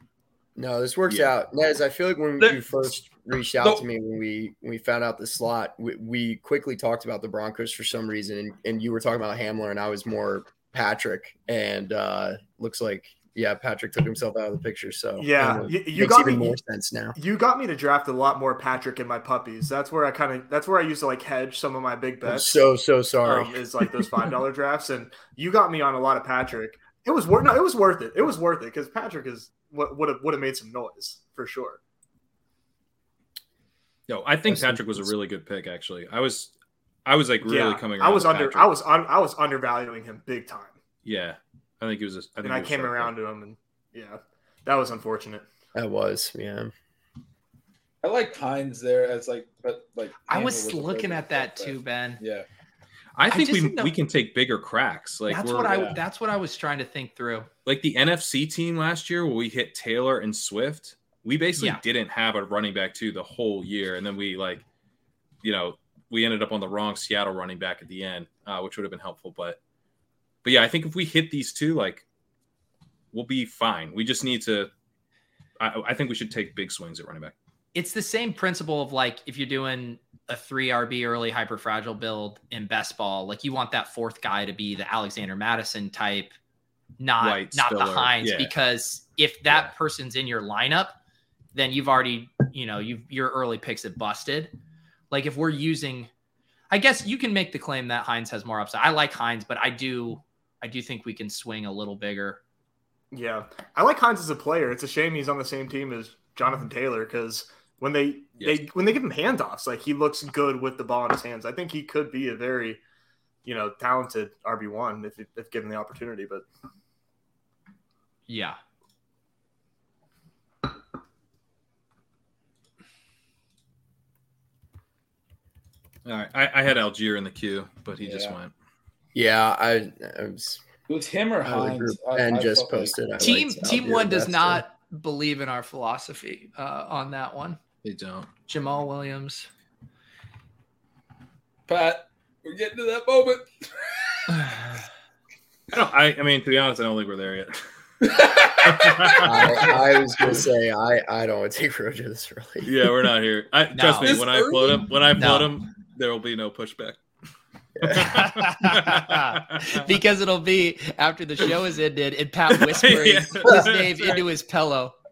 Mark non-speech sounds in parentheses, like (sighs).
No, this works Yeah. out. Nez, I feel like when The- you first reached out to me when we when we found out the slot, we, we quickly talked about the Broncos for some reason, and, and you were talking about Hamler, and I was more Patrick, and uh looks like yeah, Patrick took himself out of the picture. So yeah, Hamler you, you makes got me. even more sense now. You got me to draft a lot more Patrick in my puppies. That's where I kind of that's where I used to like hedge some of my big I'm bets. so so sorry. um, is like those five dollar drafts, and you got me on a lot of Patrick. It was worth no, it was worth it. It was worth it because Patrick is what would have would have made some noise for sure. No, I think Patrick was a really good pick. Actually, I was, I was like really coming. I around was to under I Patrick. was un, I was undervaluing him big time, Yeah, I think he was. A, I think and he I was a came sharp pick. Oh. around to him, and yeah, that was unfortunate. That was yeah. I like Hines there as like, but like I Tampa was a looking little at that bit, too, Ben. but, Yeah, I I think just we think that- we can take bigger cracks. Like that's we're what I yeah. that's what I was trying to think through. like the NFC team last year where we hit Taylor and Swift. We basically Yeah. didn't have a running back two the whole year, and then we like, you know, we ended up on the wrong Seattle running back at the end, uh, which would have been helpful. But, but yeah, I think if we hit these two, like, we'll be fine. We just need to. I, I think we should take big swings at running back. It's the same principle of like if you're doing a three RB early hyper fragile build in best ball, like you want that fourth guy to be the Alexander Madison type, not White, not the Spiller, Hines, yeah. because if that person's in your lineup, then you've already you know you've your early picks have busted. Like if we're using, I guess you can make the claim that Hines has more upside. I like Hines, but I do I do think we can swing a little bigger. Yeah, I like Hines as a player. It's a shame he's on the same team as Jonathan Taylor because when they they when they give him handoffs, like he looks good with the ball in his hands. I think he could be a very, you know, talented RB one if if given the opportunity. But Yeah. All right, I, I had Algier in the queue, but he just Yeah. went. Yeah, I, I was it was him out or of the Hines. group I- and I just felt like- posted. I team liked team Algier one does best. not believe in our philosophy uh, on that one. They don't. Jamal (sighs) Williams. Pat, we're getting to that moment. I don't. I, I mean, to be honest, I don't think we're there yet. (laughs) Uh, I, I was gonna say I I don't want to take Rojo this early. (laughs) yeah, we're not here. I, Trust me, This when I float early? him, when I No. float him, there will be no pushback. (laughs) because it'll be after the show is ended and (laughs) Pat whispering (laughs) Yeah, his that's name right. into his (laughs) pillow.